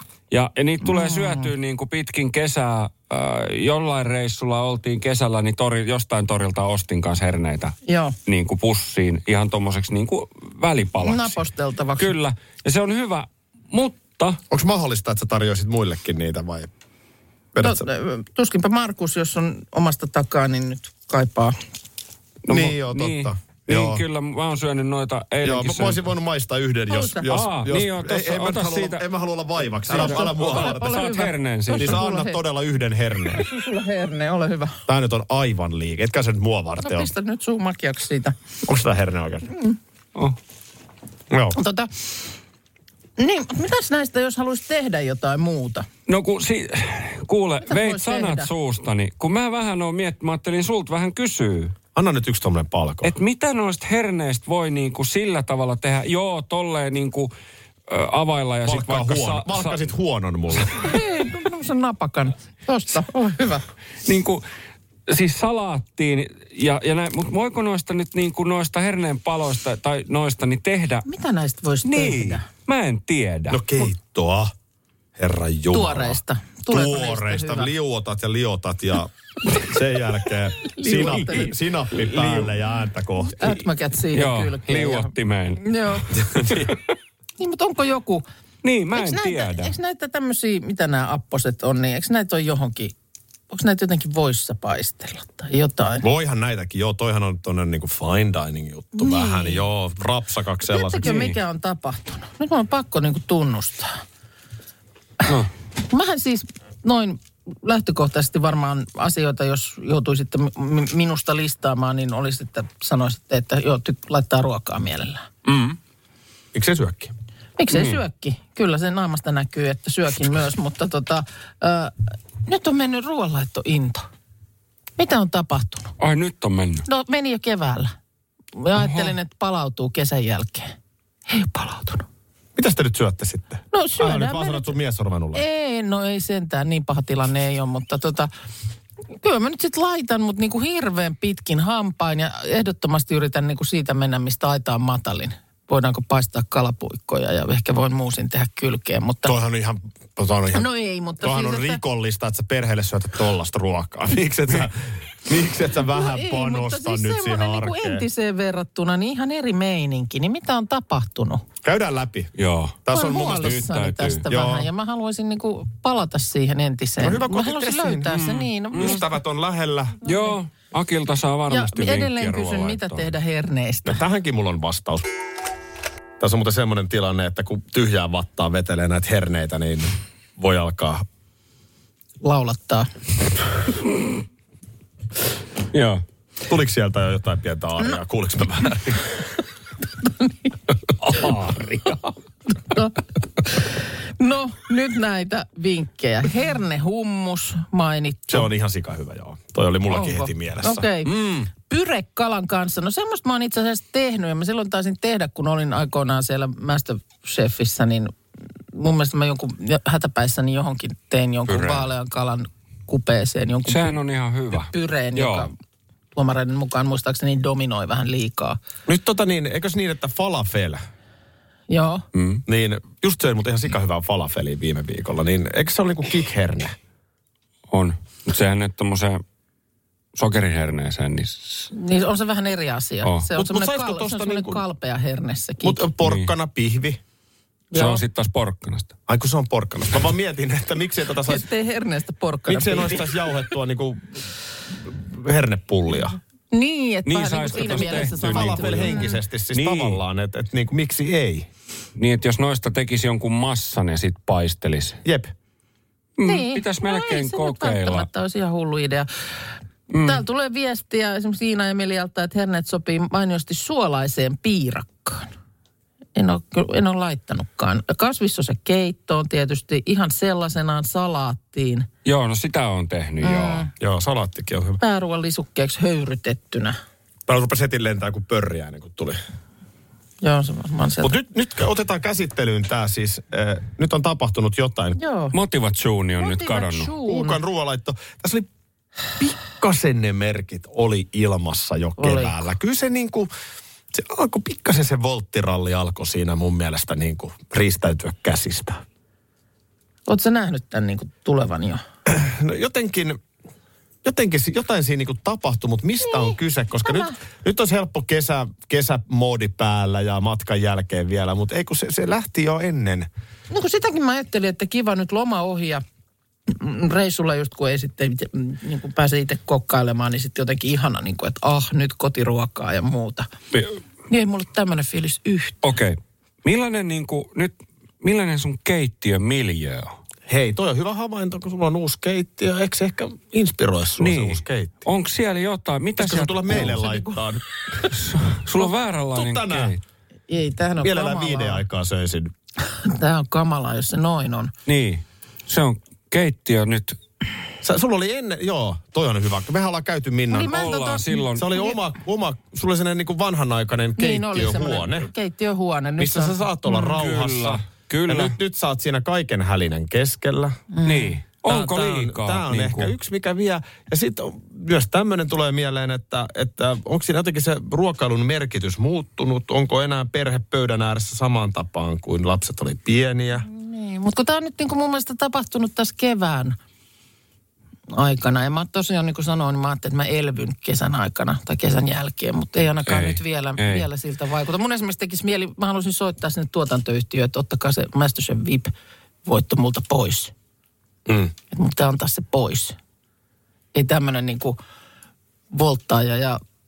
Ja ja niitä tulee syötyä niin kuin pitkin kesää. Äh, jollain reissulla oltiin kesällä, niin tori, jostain torilta ostin kanssa herneitä. Joo. Niin kuin pussiin, ihan tommoseksi niin kuin välipalaksi. Naposteltavaksi. Kyllä. Ja se on hyvä, mutta Onko mahdollista, että sä tarjoisit muillekin niitä vai? No, Vedät sä- tuskinpä Markus, jos on omasta takaa, niin nyt kaipaa. niin mu- joo, totta. Niin, Joo. niin kyllä, mä oon syönyt noita eilenkin. Joo, mä, mä söin. olisin voinut maistaa yhden, jos... Ota. jos, Aa, jos niin joo, tossa, ei, ei, mä ota nyt halua, siitä. en mä halua olla vaivaksi. Älä, Siis älä mua Ole- haavata. ole Saat hyvä. Siis- herneen siis. siitä. Niin Tuossa sä mulla annat he- todella yhden herneen. Sulla herne, ole hyvä. Tää nyt on aivan liikaa. Etkä sä nyt mua varten No no, pistä nyt suu makiaksi siitä. Onko tää herne oikeasti? Oh. Joo. Tota, niin, mut mitäs näistä, jos haluaisi tehdä jotain muuta? No kun si- kuule, Mitä voi veit sanat tehdä? suustani. Kun mä vähän oon miettinyt, mä ajattelin sulta vähän kysyä. Anna nyt yksi tommonen palko. Että mitä noista herneistä voi niinku sillä tavalla tehdä? Joo, tolleen niinku ö, availla ja sitten Palkkaa vaikka huono. Palkkasit huonon mulle. Ei, no tämmösen napakan. Tosta, ole hyvä. niinku, siis salaattiin ja, ja näin. Mutta voiko noista nyt niinku noista herneen paloista tai noista niin tehdä? Mitä näistä voisi Niin. tehdä? Mä en tiedä. No keittoa. Herra Jumala. Tuoreista. Tuleeko niistä hyvä? Tuoreista. Liuotat ja liotat ja sen jälkeen sinappi, Liuottele. sinappi päälle ja ääntä kohti. Ätmäkät siihen Joo, kylkeen. liuottimeen. Ja... Joo. niin, mutta onko joku... Niin, mä en Eiks näitä, tiedä. Eikö näitä tämmöisiä, mitä nämä apposet on, niin eikö näitä ole johonkin... Onko näitä jotenkin voissa paistella tai jotain? Voihan näitäkin, joo, toihan on tuonne niinku fine dining juttu niin. vähän, joo, rapsakaksi sellaiseksi. Tiedättekö, Niin. mikä on tapahtunut? Nyt mun on pakko niinku tunnustaa. No. Mähän siis noin lähtökohtaisesti varmaan asioita, jos joutuisitte mi- mi- minusta listaamaan, niin olisi, että sanoisitte, että joo, ty- laittaa ruokaa mielellään. Miksi se syökki? Miksei mm. syökki? Kyllä sen naamasta näkyy, että syökin myös, mutta tota, ö, nyt on mennyt ruoanlaittointo. Mitä on tapahtunut? Ai nyt on mennyt. No meni jo keväällä. Mä ajattelin, että palautuu kesän jälkeen. Ei ole palautunut. Mitä te nyt syötte sitten? No Ah, nyt syödään vaan me sanot nyt. sun mies on ruvennut lähteä. Ei, no ei sentään, niin paha tilanne ei ole, mutta tota, kyllä mä nyt sitten laitan, mutta niinku hirveän pitkin hampain ja ehdottomasti yritän niinku siitä mennä, mistä aita on matalin. Voidaanko paistaa kalapuikkoja ja ehkä voin muusin tehdä kylkeen, mutta... Toihan on ihan, toihan on ihan, No ei, mutta toihan siis, on että- rikollista, että sä perheelle syötät tollasta ruokaa. Miksi et sä, miksi et sä vähän No ei, panosta mutta siis nyt siihen semmoinen niinku arkeen? entiseen verrattuna, niin ihan eri meininki. Niin mitä on tapahtunut? Käydään läpi. Joo. Tässä on Olen mun mielestä huolissani nyt täytyy. tästä Joo. vähän ja mä haluaisin niinku palata siihen entiseen. No hyvä, kun mä otit Mm. haluaisin esiin. löytää se niin. No, ystävät on lähellä. Joo, Akilta saa ja varmasti edelleen vinkkiä kysyn, mitä ruoanlaittoon. tehdä herneistä. Ja tähänkin mulla on vastaus. Tässä on muuten semmoinen tilanne, että kun tyhjää vattaa vetelee näitä herneitä, niin voi alkaa Laulattaa. Joo. Tuliko sieltä jo jotain pientä aariaa? No. Kuuliko mä väärin? Tota niin. No. no, nyt näitä vinkkejä. Hernehummus mainittu. Se on ihan sika hyvä, joo. Toi oli mullakin Onko? heti mielessä. Okei. Okay. Mm. Pyrekalan kanssa. No semmoista mä oon itse asiassa tehnyt ja mä silloin taisin tehdä, kun olin aikoinaan siellä Masterchefissä, niin mun mielestä mä jonkun hätäpäissäni johonkin tein jonkun Pyreen. vaalean kalan kupeeseen, jonkun Sehän on ihan hyvä. pyreen, Joo. joka tuomareiden mukaan muistaakseni dominoi vähän liikaa. Nyt tota niin, eikös niin, että falafel, Joo. mm. niin just söin mutta ihan sika hyvää falafeliä viime viikolla, niin eikö se ole niinku kikherne? On. Mutta sehän nyt tommoseen sokeriherneeseen, niin s- Niin on se vähän eri asia. Oh. Se on Mut- mut semmoinen kal- saisiko se on tosta semmoinen niinku- kalpea herne sekin. Mutta porkkana, niin. pihvi. se Joo. on sitten taas porkkanasta. Ai kun se on porkkana. Mä vaan mietin, että miksei tätä saisi Ettei herneestä porkkana. Miksei pihvi. noista saisi jauhettua niinku hernepullia? Niin, että Niin, niin, vähän niin saisiko siinä tosta mielessä tehtyä sama niinku- Falafel henkisesti siis niin. Niin. tavallaan, että et niinku, miksi ei? Niin, että jos noista tekisi jonkun massan ja sit paistelisi. Jep. Niin. Pitäisi No Mm. melkein ei se nyt kokeilla. välttämättä olisi ihan hullu idea. Mm. Täällä tulee viestiä esimerkiksi Iina Emilialta, että hernet sopii mainiosti suolaiseen piirakkaan. En ole, kyllä- en ole laittanutkaan. Kasvissosa keittoon tietysti, ihan sellaisenaan salaattiin. Joo, no sitä on tehnyt, mm. joo. Joo, salaattikin on hyvä. Pääruoan lisukkeeksi höyrytettynä. Täällä rupesi heti lentää kuin pörriä ennen kuin tuli. Joo, se varmaan sieltä. Mutta nyt, nyt otetaan käsittelyyn tämä siis. Äh, nyt on tapahtunut jotain. Joo. Motivatsuuni on nyt kadonnut. Kuukan ruoalaitto. Tässä oli pikkasen ne merkit oli ilmassa jo Oliko? keväällä. Kyllä se niinku, se alkoi pikkasen se volttiralli alkoi siinä mun mielestä niinku riistäytyä käsistä. Oletko sä nähnyt tämän niin tulevan jo? No jotenkin, jotenkin si- jotain siinä niinku tapahtui, mutta mistä niin. on kyse? Koska nyt, nyt olisi helppo kesä, kesämoodi päällä ja matkan jälkeen vielä, mutta ei kun se, se lähti jo ennen. No kun sitäkin mä ajattelin, että kiva nyt loma ohi ja mm, reissulla just kun ei sitten mm, niin kun pääse itse kokkailemaan, niin sitten jotenkin ihana, niin kuin, että ah, nyt kotiruokaa ja muuta. Pi- Niin ei mulla tämmöinen fiilis yhtään. Okei. Okay. Millainen niinku, nyt, millainen sun keittiön miljö on? Hei, toi on hyvä havainto, kun sulla on uusi keittiö. Eikö se ehkä inspiroi sulla niin. se uusi keittiö? Onko siellä jotain? Mitä Pitäisikö sun siellä tulla meille laittaa? Sulla on vääränlainen Tuu tänään. keittiö. Ei, tämähän on Mielellään viiden kamalaa. aikaa söisin. Tämä on kamalaa, jos se noin on. Niin. Se on keittiö nyt. Sä, sulla oli ennen, joo, toi on hyvä. Mehän ollaan käyty Minnan. Niin Mä en Ollaan tota- silloin. Se oli oma, oma sulla oli sellainen niin vanhanaikainen Niin oli keittiöhuone, semmoinen keittiöhuone. Nyt missä se sä on- saat olla rauhassa. Kyllä, kyllä. Ja nyt, nyt sä oot siinä kaiken hälinän keskellä. Mm. Niin. Onko tää, liikaa? Tämä on, tää on niinku? ehkä yksi, mikä vie. Ja sitten myös tämmöinen tulee mieleen, että, että onko siinä jotenkin se ruokailun merkitys muuttunut? Onko enää perhe pöydän ääressä samaan tapaan kuin lapset oli pieniä? Niin, mutta kun tämä on nyt niin kuin mun mielestä tapahtunut tässä kevään aikana. Ja mä tosiaan niin kuin sanoin, niin mä ajattelin, että mä elvyn kesän aikana tai kesän jälkeen, mutta ei ainakaan Ei, nyt vielä, ei. vielä siltä vaikuta. Mun esimerkiksi tekisi mieli, mä haluaisin soittaa sinne tuotantoyhtiöön, että ottakaa se Masterchef VIP-voitto multa pois. Mm. Että mun pitää antaa se pois. Ei tämmöinen niin kuin volttaaja ja